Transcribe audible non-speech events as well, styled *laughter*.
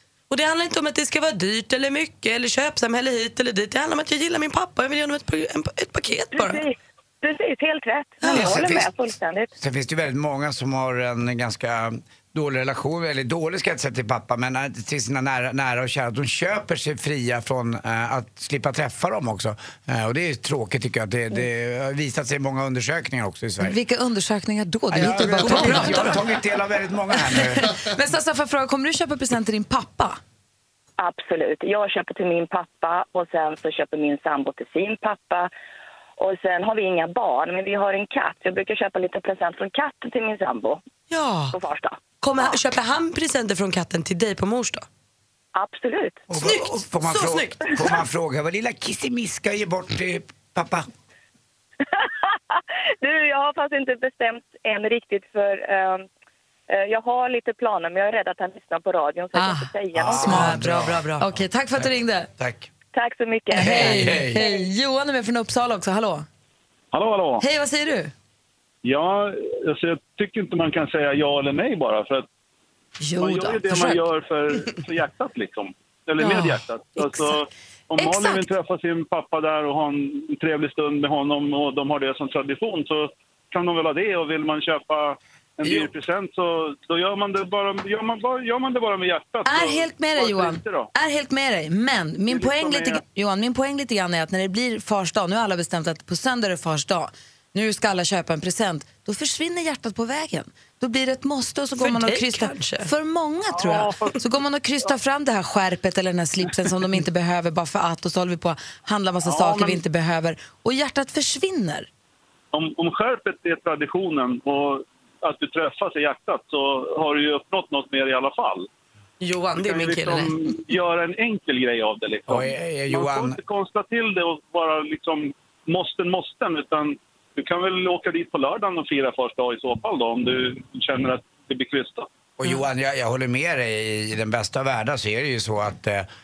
Och det handlar inte om att det ska vara dyrt eller mycket eller köpsamhälle hit eller dit. Det handlar om att jag gillar min pappa och jag vill ge honom ett, pa- en, pa- ett paket bara. Precis, precis helt rätt. Men jag Alltså, håller med visst. fullständigt. Sen finns det ju väldigt många som har en ganska dålig relation, eller dålig ska jag inte säga till pappa, men eh, till sina nära, nära och kära. De köper sig fria från eh, att slippa träffa dem också. Eh, och det är tråkigt tycker jag. Det, det har visat sig i många undersökningar också i Sverige. Vilka undersökningar då? Det jag, låter jag, ju bara jag, jag, tomt. jag har tagit del av väldigt många här *laughs* nu. Men Sassa, får jag fråga, kommer du köpa present till din pappa? Absolut. Jag köper till min pappa och sen så köper min sambo till sin pappa. Och sen har vi inga barn, men vi har en katt. Jag brukar köpa lite present från katten till min sambo Ja. på fars dag. Kommer, köper han presenter från katten till dig på mors dag? Absolut. Och, Snyggt! får man Så fråga, snyggt! Får man fråga vad lilla Kissemiss ska ge bort till pappa? Du, jag har fast inte bestämt än riktigt för eh, eh, jag har lite planer men jag är rädd att han lyssnar på radion så jag kan inte säga något. Ah. smart. bra, bra, Okej, tack för att du ringde. Tack. Tack så mycket. Hej. Hej. Hej. Johan är med från Uppsala också, hallå. Hallå, hallå. Hej, vad säger du? Ja, alltså jag tycker inte man kan säga ja eller nej bara. För att Jo man gör ju det försök. man gör för, för hjärtat, liksom. Eller Ja, med hjärtat. Alltså, om Malin Exakt. vill träffa sin pappa där och ha en trevlig stund med honom och de har det som tradition så kan de väl ha det. Och vill man köpa en dyr present så då gör man det bara, gör man bara, gör man det bara med hjärtat. Är Så- helt med dig varför Johan. inte då? Är helt med dig. Men min liksom poäng, lite, är- Johan, min poäng lite grann är att när det blir fars dag, nu har alla bestämt att på söndag är det fars dag. nu ska alla köpa en present, då försvinner hjärtat på vägen. Då blir det ett måste och så går För man och dig krystar. kanske? För många tror Ja, jag. fast- Så går man och krystar fram det här skärpet eller den här slipsen som de *laughs* inte behöver bara för att och så håller vi på att handla massa Ja, saker vi men- inte behöver och hjärtat försvinner. om, om skärpet är traditionen och att du träffas i hjärtat så har du ju uppnått något mer i alla fall. Johan, det är Kan du min kille. liksom det. göra en enkel grej av det liksom. Oj, oj, oj, Man får Johan. inte konstla till det och bara liksom måsten, måsten utan du kan väl åka dit på lördagen och fira första dag i så fall då om du känner att det blir krystat. Och Mm. Johan, jag, jag håller med dig. I den bästa av världar så är det ju så att eh,